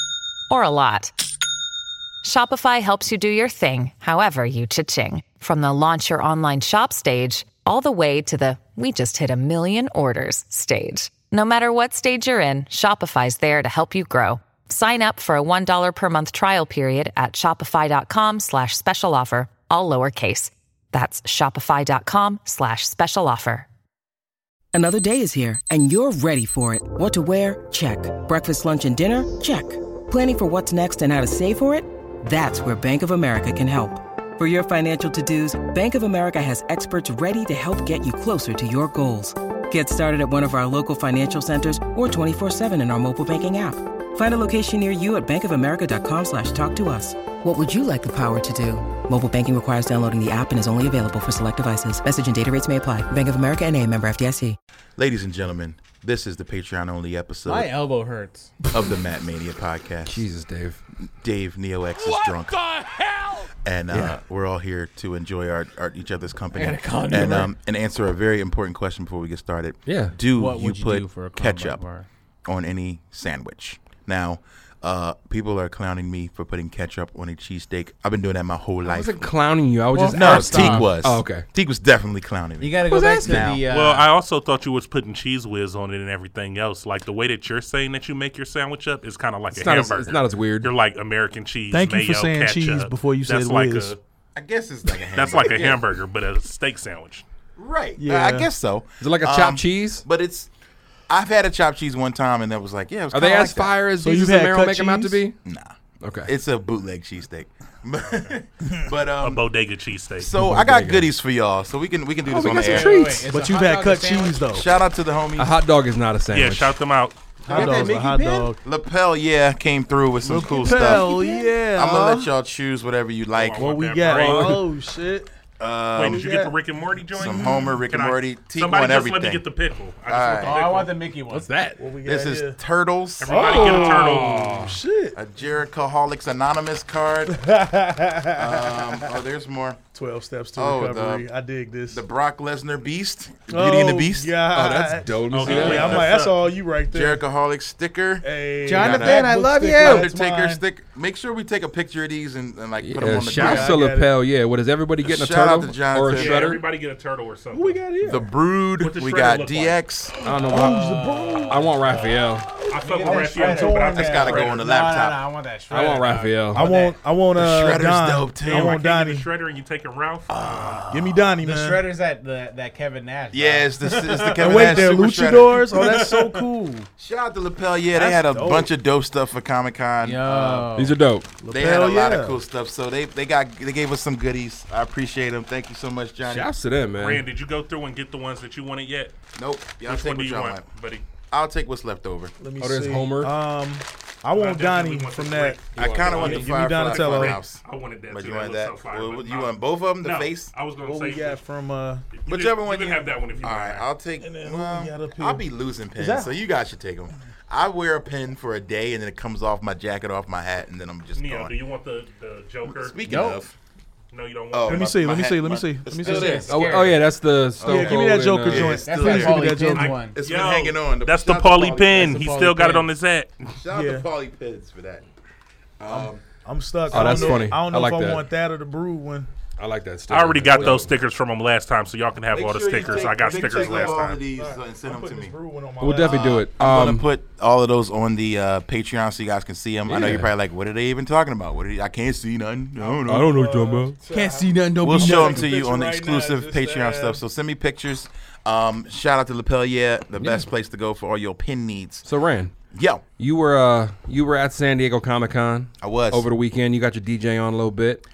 or a lot, Shopify helps you do your thing, however you cha-ching. From the launch your online shop stage, all the way to the we just hit a million orders stage. No matter what stage you're in, Shopify's there to help you grow. Sign up for a $1 per month trial period at shopify.com slash special offer, all lowercase. That's shopify.com slash special offer. Another day is here, and you're ready for it. What to wear? Check. Breakfast, lunch, and dinner? Check. Planning for what's next and how to save for it? That's where Bank of America can help. For your financial to dos, Bank of America has experts ready to help get you closer to your goals. Get started at one of our local financial centers or 24-7 in our mobile banking app. Find a location near you at bankofamerica.com slash talk to us. What would you like the power to do? Mobile banking requires downloading the app and is only available for select devices. Message and data rates may apply. Bank of America and a member FDIC. Ladies and gentlemen, this is the Patreon only episode My elbow hurts. of the Matt Mania podcast. Jesus, Dave. Dave Neo X is drunk. And uh, we're all here to enjoy our, our each other's company gotta call and Newbert. um, and answer a very important question before we get started. Yeah. Do What you would you put do for a combo ketchup bar? on any sandwich? Now, uh, people are clowning me for putting ketchup on a cheesesteak. I've been doing that my whole I life. wasn't clowning you. I was just no, asking. Teak was. Oh, okay. Teak was definitely clowning me. You gotta go back to asking? the. Uh, Well, I also thought you was putting cheese whiz on it and everything else. Like the way that you're saying that you make your sandwich up is kind of like It's a not as- hamburger. it's not as weird. You're like American cheese. Thank you mayo, for saying ketchup. cheese before you that's said like whiz. A, I guess it's like a hamburger. that's like a hamburger, but a steak sandwich. Right. Yeah. Yeah. I guess so. Um, Is it like a chopped cheese? But it's. I've had a chopped cheese one time, and that was like, yeah. It was Are they kinda as like that. fire as So Jesus you've and had Meryl cut make them out to cheese? be? Nah. Okay. It's a bootleg cheesesteak. but A um, bodega cheesesteak. so I got goodies for y'all, so we can we can do this Oh, we on got the some air. treats. Uh-huh. it's But a you've hot had dog cut and sandwich. cheese though. Shout out to the homies. a hot dog is not a yeah, sandwich. shout them out. hot dog's a hot dog. Lapel, yeah, came through with some cool Hell stuff. yeah. I'm gonna let y'all choose whatever you like. Well, What we That got? brain. Oh shit. Wait, did you yeah. get the Rick and Morty joint? Some Homer, Rick Can and I- Morty, Teak Somebody want just let me everything. get the pickle. I just All want right. the Oh, I pickle. want the Mickey one. What's that? This is Turtles, Everybody get Oh. a turtle. Shit. a Jerichoholics Anonymous card. um, oh, there's more. Twelve steps to Oh, recovery. the- I dig this. The Brock Lesnar Beast, Beauty and the Oh, Beast, God. That's dope. Oh, Yeah, yeah. I'm like, that's all you right there. Jerichoholics sticker. Hey, Jonathan, got a I MacBook love stick. you. That's Undertaker mine. stick. Make sure we take a picture of these and, and like put them Yeah, on the ground. shouts to Yeah, I got lapel. Yeah, what is everybody getting a Shout out turtle to Jonathan. or a Yeah, Yeah, shredder? everybody get a turtle or something. What we got here? The Brood. What does we Shredder got look DX. I don't know. why- I want Raphael. I fuck with that Raphael shredder. too, but I That's think gotta go Shredder. on the No, no, no, laptop. I want that shredder. I want Raphael. I want, I want, uh, Shredder's Don. dope, too. I I want Can't you Donnie. get the shredder and you taking Ralph. Give me Donnie, The man. shredder's at the, that Kevin Nash. dog. Yeah, it's the, it's the Kevin And wait, Nash they're Super Shredder. luchadors. Oh, that's so cool. Shout out to Lapel. Yeah, they had a bunch of dope stuff for Comic Con. Yo. These are dope. They had a Lapel, lot yeah. of cool stuff. So they they got they gave us some goodies. I appreciate them. Thank you so much, Johnny. Shouts to them, man. Rand, did you go through and get the ones that you wanted yet? Nope. Y'all Which take one do what you y'all want, want. buddy? I'll take what's left over. Let me Oh, there's see. Homer. Um, I I want definitely Donnie want the from that. Rick. I kind of want the Give me Firefly Donatello. Funhouse. I wanted that. But too. you want looks that? so fire, Well, but you nah. want both of them? The face? I was gonna What say we got from uh, you Whichever can- one You you- can have that one if you All want. right, I'll take. then what we got Well, up I'll here? be losing pens, that- so you guys should take them. I wear a pen for a day, and then it comes off my jacket, off my hat, and then I'm just Neo, gone. do you want the, the Joker? Speaking of, no, you don't want. oh, Let that. me my- see, my let me hat- see, let me my- see, let it's me see. still there. It's oh, scary. oh, yeah, that's the Stone Yeah, give me that Cold Joker and, uh, joint. It's That's still that Please give me Paulie that Joker Pins joint. one. It's Yo, been hanging on. That's the shout out to Paulie pin. Pins. He That's the still Pauly got it Pin. on his hat. Shout out Yeah. to Paulie Pins for that. I'm stuck. Oh, I don't that's know- funny. I don't know I if like I that. want that or the brew one. I like that. Sticker, I already got man. those stickers from him last time, so y'all can have all the stickers. I got stickers last time. and send them to me. Brew one on my We'll lap. definitely do it. I'm gonna Um, put all of those on the uh, Patreon so you guys can see them. I know you're Yeah. probably like, "What are they even talking about? What? Are they- I can't see nothing. I don't know." I don't know what you're talking about. Can't see nothing. Don't We'll be show them nothing. to you on the Right now, exclusive just, Patreon uh, stuff. So send me pictures. Um, shout out to Lapelier, the best place to go for all your pin needs. So, Rand, Yo, you were uh, you were at San Diego Comic Con. I was. over the weekend. You got your DJ on a little bit.